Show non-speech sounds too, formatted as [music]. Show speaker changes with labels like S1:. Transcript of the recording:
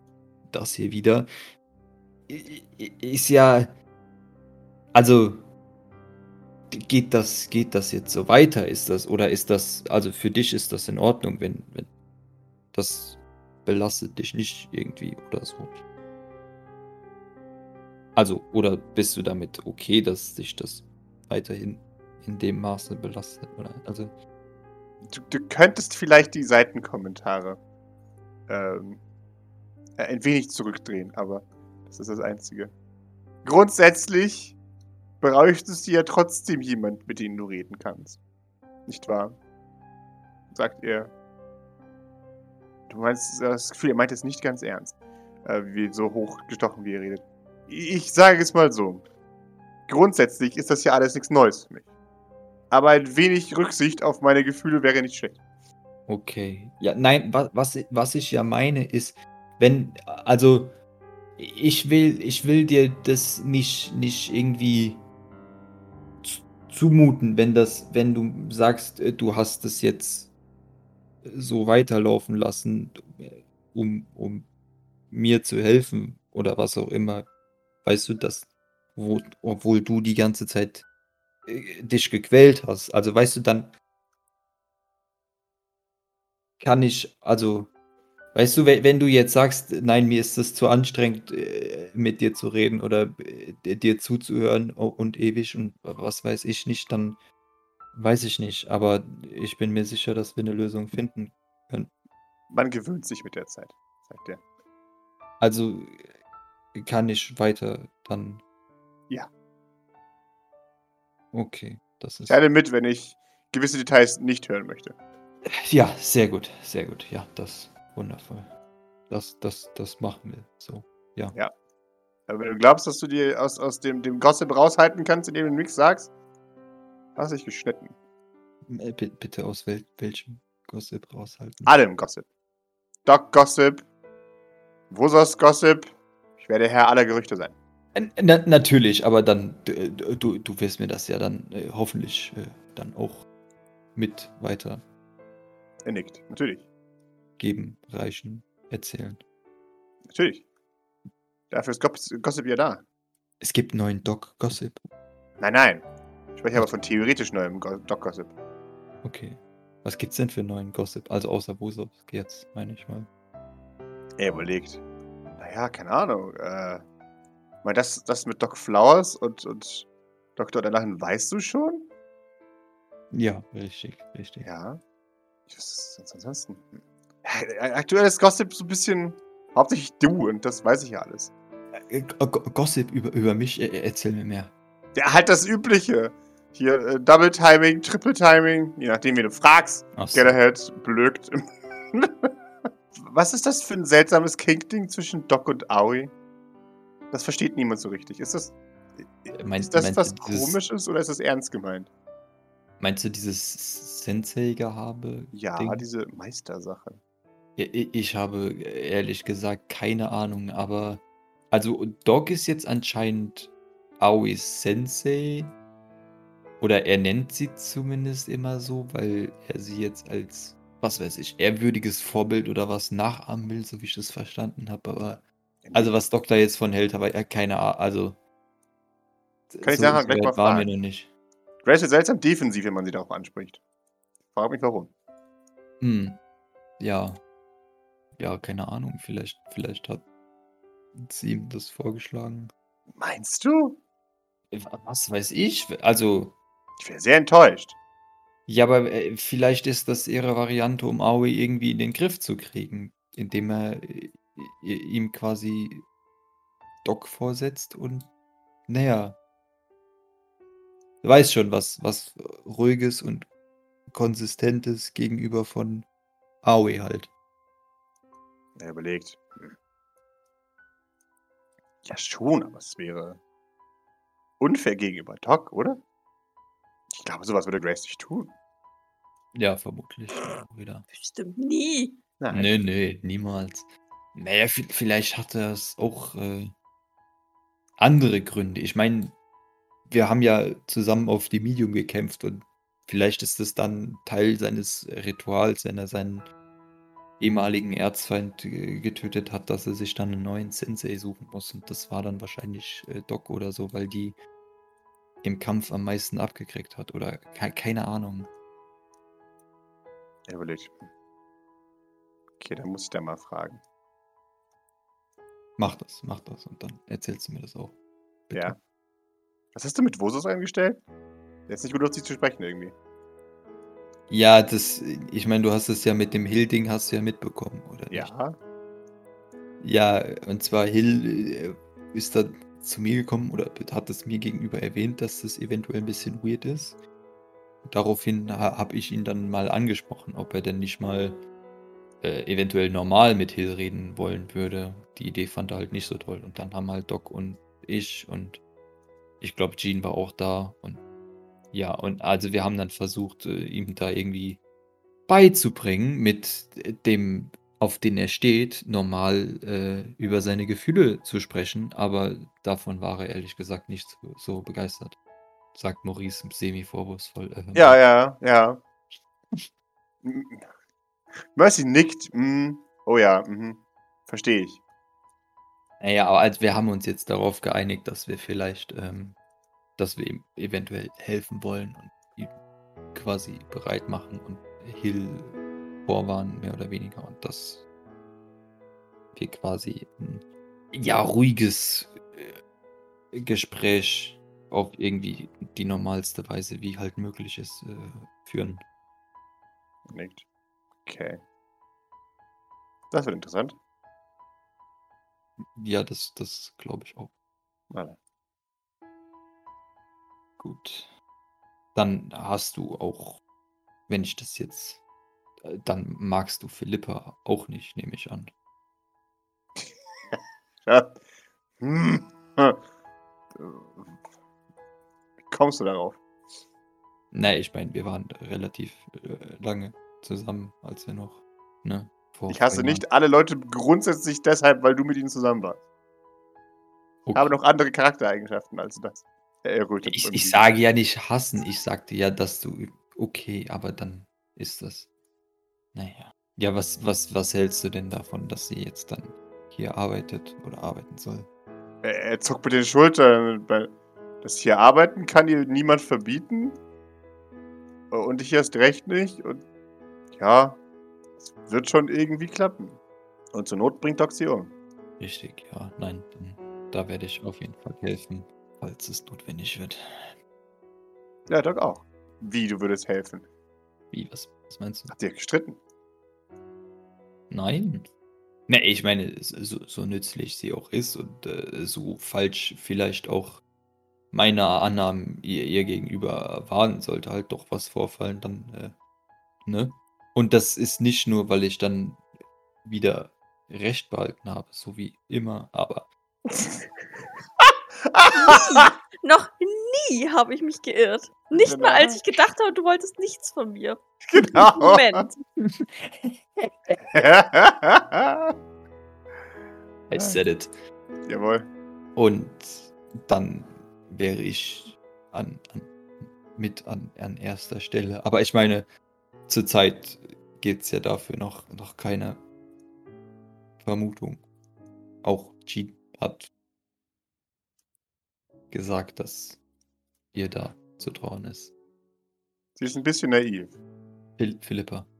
S1: das hier wieder, ist ja, also geht das, geht das jetzt so weiter? Ist das, oder ist das, also für dich ist das in Ordnung, wenn, wenn das belastet dich nicht irgendwie oder so. Also, oder bist du damit okay, dass dich das weiterhin in dem Maße belastet? Oder? Also,
S2: Du, du könntest vielleicht die Seitenkommentare ähm, äh, ein wenig zurückdrehen, aber das ist das Einzige. Grundsätzlich bräuchtest du ja trotzdem jemand, mit dem du reden kannst. Nicht wahr? Sagt er. Du meinst, hast das Gefühl, er meint es nicht ganz ernst. Äh, wie so hochgestochen, wie er redet. Ich sage es mal so. Grundsätzlich ist das ja alles nichts Neues für mich. Aber ein wenig Rücksicht auf meine Gefühle wäre nicht schlecht.
S1: okay. Ja, nein, was, was, was ich ja meine ist, wenn, also, ich will, ich will dir das nicht, nicht irgendwie zumuten, wenn das, wenn du sagst, äh, du hast es jetzt so weiterlaufen lassen, um, um mir zu helfen oder was auch immer. Weißt du, dass, wo, obwohl du die ganze Zeit dich gequält hast. Also weißt du, dann kann ich, also, weißt du, wenn, du jetzt sagst, nein, mir ist es zu anstrengend, äh, mit dir zu reden oder äh, dir zuzuhören und ewig und was weiß ich nicht, dann weiß ich nicht. Aber ich bin mir sicher, dass wir eine Lösung finden können.
S2: Man gewöhnt sich mit der Zeit, sagt er.
S1: Also äh, kann ich weiter dann.
S2: Ja.
S1: Okay, das ist.
S2: teile mit, wenn ich gewisse Details nicht hören möchte.
S1: Ja, sehr gut, sehr gut. Ja, das wundervoll. Das, das, das machen wir so.
S2: Aber wenn du glaubst, dass du dir aus, aus dem, dem Gossip raushalten kannst, indem du nichts sagst, hast dich geschnitten.
S1: Äh, bi- Bitte aus wel welchem Gossip raushalten.
S2: Allem Gossip. Doc Gossip. Wosas Gossip. Ich werde Herr aller Gerüchte sein.
S1: Na, natürlich, aber dann, du, du wirst mir das ja dann äh, hoffentlich äh, dann auch mit weitergeben,
S2: Er nickt. Natürlich.
S1: reichen, erzählen.
S2: Natürlich. Dafür ist Gossip, ja da.
S1: Es gibt neuen Doc Gossip.
S2: Nein, nein. Ich spreche aber von theoretisch neuem Go Doc Gossip.
S1: Okay. Was gibt's denn für neuen Gossip? Also außer Wusos jetzt, meine ich mal.
S2: Er überlegt. Naja, keine Ahnung. Äh, mal das, das mit Doc Flowers und, und Dr. Delachen weißt du schon?
S1: Ja, richtig, richtig.
S2: Ja. Was ist das ansonsten? Hm. Ja, aktuell ist Gossip so ein bisschen hauptsächlich du und das weiß ich ja alles.
S1: Äh, Go- Gossip über, über mich, äh, erzähl mir mehr.
S2: Ja, halt das Übliche. Hier äh, Double Timing, Triple Timing, je nachdem, wie du fragst.
S1: Ach so.
S2: Get ahead, blökt. [laughs] Was ist das für ein seltsames Kink-Ding zwischen Doc und Aoi? Das versteht niemand so richtig. Ist das,
S1: Mein-
S2: ist das
S1: meinst
S2: was Komisches oder ist das ernst gemeint?
S1: Meinst du dieses Sensei-Gehabe?
S2: Ja,
S1: Ding?
S2: diese Meistersache.
S1: Ich habe ehrlich gesagt keine Ahnung, aber also Doc ist jetzt anscheinend Aois Sensei oder er nennt sie zumindest immer so, weil er sie jetzt als, was weiß ich, ehrwürdiges Vorbild oder was nachahmen will, so wie ich das verstanden habe. Aber also was Doc da jetzt von hält, aber er keine Ahnung, also
S2: Kann ich
S1: so
S2: gleich
S1: weit
S2: mal
S1: waren wir
S2: fragen?
S1: noch nicht.
S2: Grace ist seltsam defensiv, wenn man sie darauf anspricht. Frag mich warum.
S1: Hm. Ja. Ja, keine Ahnung. Vielleicht, vielleicht hat sie ihm das vorgeschlagen.
S2: Meinst du?
S1: Äh, Was weiß ich? Also,
S2: Ich wäre sehr enttäuscht.
S1: ja, aber äh, vielleicht ist das ihre Variante, um Aoi irgendwie in den Griff zu kriegen, indem er äh, ihm quasi Doc vorsetzt und, naja, du weißt schon, was, was ruhiges und konsistentes gegenüber von Aoi halt.
S2: Er überlegt. Ja, schon, aber es wäre unfair gegenüber Doc, oder? Ich glaube, sowas würde Grace nicht tun.
S1: Ja, vermutlich. Wieder.
S3: Bestimmt nie.
S2: Nein.
S1: Nee, nee, niemals. Naja, vi- vielleicht hat es auch äh, andere Gründe. Ich meine, wir haben ja zusammen auf die Medium gekämpft und vielleicht ist es dann Teil seines Rituals, wenn er seinen ehemaligen Erzfeind getötet hat, dass er sich dann einen neuen Sensei suchen muss. Und das war dann wahrscheinlich äh, Doc oder so, weil die im Kampf am meisten abgekriegt hat. Oder ke keine Ahnung.
S2: Er überlegt. Hm. Okay, dann muss ich da mal fragen.
S1: Mach das, mach das und dann erzählst du mir das auch. Bitte.
S2: Ja. Was hast du mit Vosus eingestellt? Der ist nicht gut auf dich zu sprechen irgendwie.
S1: Ja, das, ich meine, du hast es ja mit dem Hill-Ding hast du ja mitbekommen, oder? nicht?
S2: Ja.
S1: Ja, und zwar Hill äh, ist da zu mir gekommen oder hat es mir gegenüber erwähnt, dass das eventuell ein bisschen weird ist. Daraufhin ha habe ich ihn dann mal angesprochen, ob er denn nicht mal äh, eventuell normal mit Hill reden wollen würde. Die Idee fand er halt nicht so toll. Und dann haben halt Doc und ich und ich glaube, Jean war auch da und ja, und also wir haben dann versucht, äh, ihm da irgendwie beizubringen, mit dem, auf den er steht, normal äh, über seine Gefühle zu sprechen, aber davon war er ehrlich gesagt nicht so, so begeistert. Sagt Maurice semi-vorwurfsvoll.
S2: Ja, ja, ja. [laughs] Mercy nickt. Mm. Oh ja, mhm. Verstehe ich.
S1: Naja, aber also wir haben uns jetzt darauf geeinigt, dass wir vielleicht, ähm, dass wir ihm eventuell helfen wollen und ihn quasi bereit machen und Hill vorwarnen, mehr oder weniger. Und dass wir quasi ein ja, ruhiges äh, Gespräch auf irgendwie die normalste Weise, wie halt möglich ist, äh, führen.
S2: Nickt. Okay. Das wird interessant.
S1: Ja, das, das glaube ich auch.
S2: Warte.
S1: Gut. Dann hast du auch, wenn ich das jetzt, äh, dann magst du Philippa auch nicht, nehme ich an.
S2: Ja. [laughs] Hm. [laughs] Kommst du darauf?
S1: Nee, ich meine, wir waren relativ äh, lange zusammen, als wir noch, ne?
S2: Ich hasse nicht alle Leute grundsätzlich deshalb, weil du mit ihnen zusammen warst.
S1: Jahren.
S2: Ich habe noch andere Charaktereigenschaften als das.
S1: Ich, ich sage ja nicht hassen, ich sagte ja, dass du, okay, aber dann ist das, naja. Ja, was, was, was hältst du denn davon, dass sie jetzt dann hier arbeitet oder arbeiten soll?
S2: Er, er zuckt mit den Schultern. weil Das hier arbeiten kann dir niemand verbieten. Und ich erst recht nicht. Und ja, es wird schon irgendwie klappen. Und zur Not bringt Doc sie um.
S1: Richtig, ja. Nein, da werde ich auf jeden Fall helfen, falls es notwendig wird.
S2: Ja, Doc auch. Wie, du würdest helfen?
S1: Wie, was, was meinst du?
S2: Habt ihr gestritten?
S1: Nein. Ne, ich meine, so, so nützlich sie auch ist und äh, so falsch vielleicht auch meine Annahmen ihr, ihr gegenüber waren, sollte halt doch was vorfallen, dann, äh, ne? Und das ist nicht nur, weil ich dann wieder Recht behalten habe, so wie immer, aber [laughs]
S3: Noch nie habe ich mich geirrt. Nicht mal, als ich gedacht habe, du wolltest nichts von mir.
S2: Genau. [laughs]
S3: Moment. [laughs]
S1: I said it.
S2: Jawohl.
S1: Und dann wäre ich an, an, mit an, an erster Stelle. Aber ich meine, zurzeit gibt es ja dafür noch, noch keine Vermutung. Auch Jean hat gesagt, dass ihr da zu trauen ist.
S2: Sie ist ein bisschen naiv.
S1: Phil Philippa,